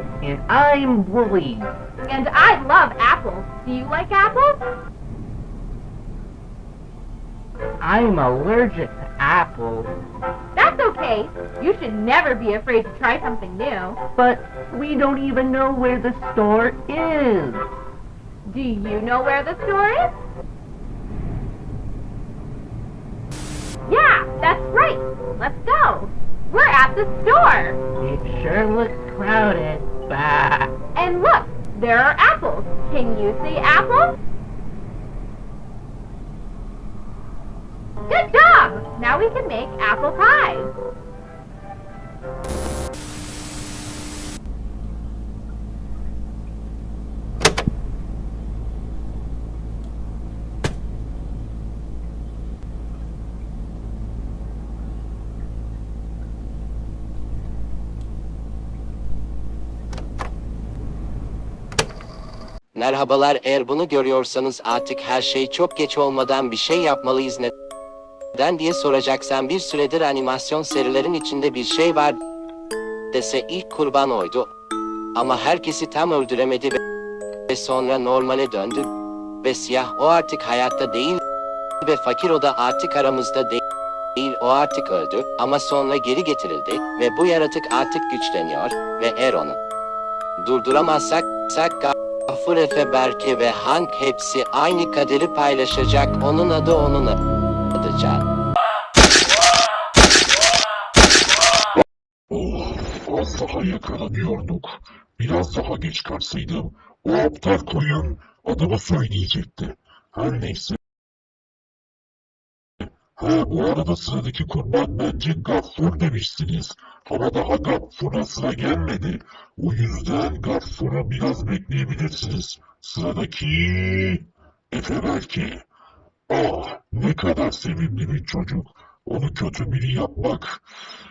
And I'm Wooly. and I love apples. Do you like apples? I'm allergic to apples. That's okay. You should never be afraid to try something new. But we don't even know where the store is. Do you know where the store is? Let's go. We're at the store. It sure looks crowded. Bah. And look, there are apples. Can you see apples? Good job! Now we can make apple pies. Merhabalar eğer bunu görüyorsanız artık her şey çok geç olmadan bir şey yapmalıyız Ne- neden diye soracaksan bir süredir animasyon serilerin içinde bir şey var dese ilk kurban oydu. Ama herkesi tam öldüremedi ve sonra normale döndü. Ve siyah o artık hayatta değil ve fakir o da artık aramızda değil. Değil o artık öldü ama sonra geri getirildi ve bu yaratık artık güçleniyor ve eğer onu durduramazsak sak Gafur Efe Berke ve Hank hepsi aynı kaderi paylaşacak. Onun adı onun adı Can. Of, az daha yakalanıyorduk. Biraz daha geç kalsaydım o aptal koyun adımı söyleyecekti. Her neyse. Ha bu arada sıradaki kurban bence Gaffur demişsiniz. Ama daha Gaffur'a sıra gelmedi. O yüzden Gaffur'u biraz bekleyebilirsiniz. Sıradaki Efe belki. Ah ne kadar sevimli bir çocuk. Onu kötü biri yapmak